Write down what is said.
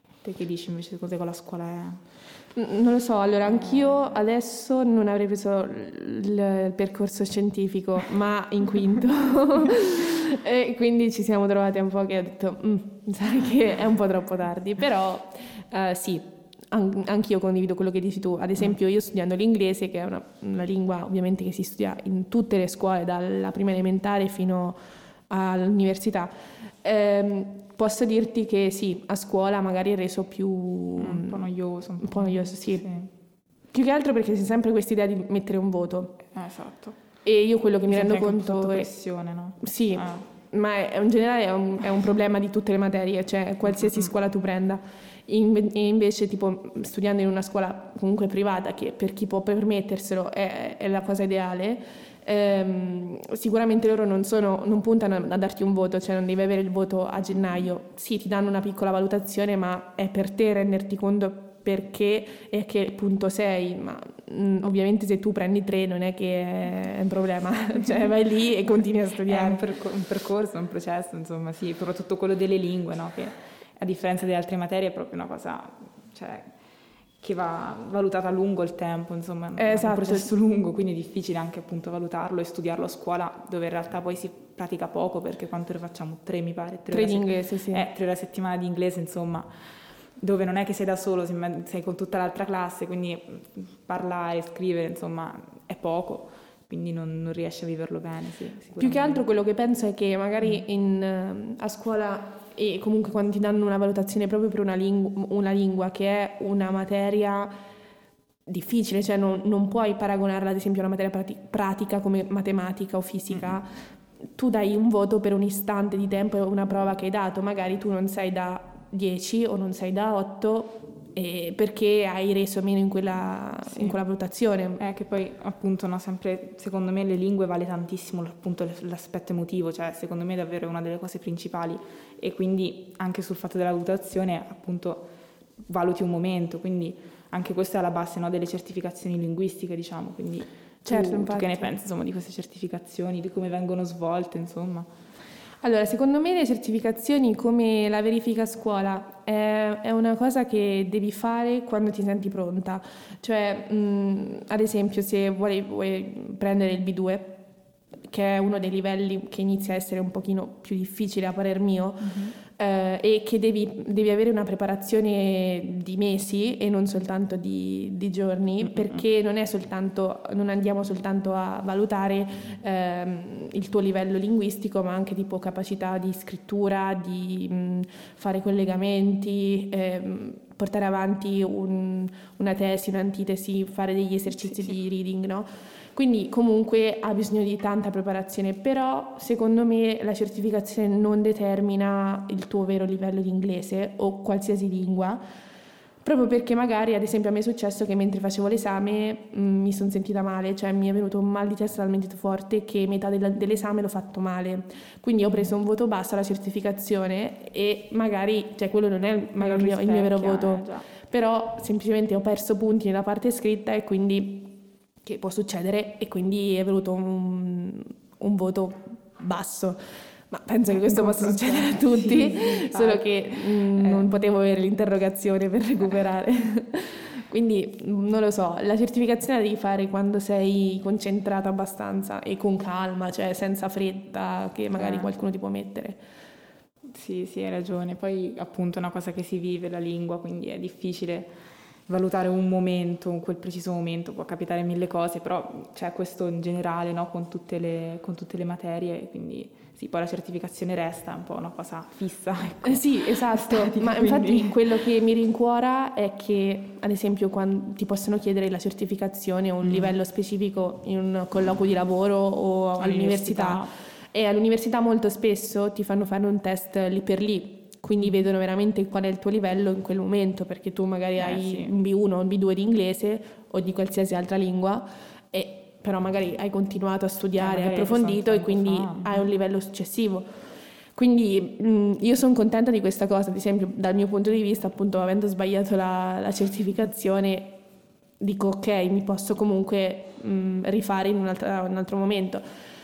Te che dici invece cos'è con la scuola? È... Non lo so, allora anch'io adesso non avrei preso il percorso scientifico, ma in quinto. e quindi ci siamo trovati un po' che ho detto, mm, sai che è un po' troppo tardi, però uh, sì, an- anch'io condivido quello che dici tu. Ad esempio io studiando l'inglese, che è una, una lingua ovviamente che si studia in tutte le scuole, dalla prima elementare fino all'università, ehm, posso dirti che sì, a scuola magari è reso più... Un po' noioso. Un po' noioso, sì. sì. Più che altro perché c'è sempre questa idea di mettere un voto. Eh, esatto. E io quello che mi, rendo conto... È pressione, no? Sì, ah. Ma è, in generale è un, è un, problema di tutte le materie, cioè qualsiasi scuola tu prenda. In, invece, tipo, studiando in una scuola comunque privata, che per chi può permetterselo è, è la cosa ideale, ehm, sicuramente loro non, sono, non puntano a darti un voto, cioè non devi avere il voto a gennaio. Sì, ti danno una piccola valutazione, ma è per te renderti conto perché e a che punto sei, ma mh, ovviamente se tu prendi tre non è che è un problema, cioè vai lì e continui a studiare. È un, percor- un percorso, un processo, insomma, sì, soprattutto quello delle lingue, no? che a differenza delle altre materie è proprio una cosa cioè, che va valutata a lungo il tempo, insomma, è esatto. un processo lungo, quindi è difficile anche appunto valutarlo e studiarlo a scuola dove in realtà poi si pratica poco perché quante ore facciamo? Tre mi pare. Tre, tre di inglese, sì. Eh, tre ore a settimana di inglese, insomma dove non è che sei da solo, sei con tutta l'altra classe, quindi parlare, scrivere, insomma, è poco, quindi non, non riesci a viverlo bene. Sì, Più che altro quello che penso è che magari mm. in, a scuola e comunque quando ti danno una valutazione proprio per una, lingu- una lingua che è una materia difficile, cioè non, non, puoi paragonarla ad esempio a una materia prati- pratica come matematica o fisica, mm-hmm. tu dai un voto per un istante di tempo e una prova che hai dato, magari tu non sei da 10 o non sei da 8 eh, perché hai reso meno in quella, sì. in quella valutazione. È che poi appunto no, sempre secondo me le lingue vale tantissimo appunto l'aspetto emotivo, cioè secondo me è davvero una delle cose principali e quindi anche sul fatto della valutazione appunto valuti un momento, quindi anche questa è alla base no, delle certificazioni linguistiche diciamo, quindi certo, tu, tu che ne pensi insomma, di queste certificazioni, di come vengono svolte insomma? Allora, secondo me le certificazioni come la verifica a scuola è, è una cosa che devi fare quando ti senti pronta. Cioè, mh, ad esempio, se vuoi, vuoi prendere il B2, che è uno dei livelli che inizia a essere un pochino più difficile a parer mio, uh-huh eh, e che devi, devi, avere una preparazione di mesi e non soltanto di, di giorni, mm-hmm. perché non, soltanto, non, andiamo soltanto a valutare ehm, il tuo livello linguistico, ma anche tipo capacità di scrittura, di mh, fare collegamenti. Ehm, portare avanti un, una tesi, un'antitesi, fare degli esercizi sì, di sì. reading, no? Quindi comunque ha bisogno di tanta preparazione, però secondo me la certificazione non determina il tuo vero livello di inglese o qualsiasi lingua, proprio perché magari ad esempio a me è successo che mentre facevo l'esame mh, mm, mi sono sentita male, cioè mi è venuto un mal di testa talmente forte che metà della, dell'esame l'ho fatto male, quindi ho preso un voto basso alla certificazione e magari, cioè quello non è magari il mio, il mio vero voto, eh, però semplicemente ho perso punti nella parte scritta e quindi che può succedere e quindi è venuto un, un voto basso. Ma penso che questo possa succedere a tutti, sì, solo che mh, mm, eh. non potevo avere l'interrogazione per recuperare. Quindi non lo so, la certificazione la devi fare quando sei concentrata abbastanza e con calma, cioè senza fretta che magari eh. qualcuno ti può mettere. Sì, sì, hai ragione. Poi appunto è una cosa che si vive la lingua, quindi è difficile valutare un momento, quel preciso momento, può capitare mille cose, però c'è questo in generale no? con, tutte le, con, tutte le, materie, quindi sì, poi la certificazione resta un po' una cosa fissa. Ecco. Eh sì, esatto, Statica, ma quindi... infatti quello che mi rincuora è che ad esempio quando ti possono chiedere la certificazione o un mm. livello specifico in un colloquio di lavoro o all'università, all'università e all'università molto spesso ti fanno fare un test lì per lì quindi vedono veramente qual è il tuo livello in quel momento, perché tu magari eh, hai sì. un B1 o un B2 di inglese o di qualsiasi altra lingua, e, però magari hai continuato a studiare, eh, hai approfondito e quindi fa. hai un livello successivo. Quindi mh, io sono contenta di questa cosa, ad esempio dal mio punto di vista, appunto avendo sbagliato la, la certificazione, dico ok, mi posso comunque mh, rifare in un altro, un altro momento.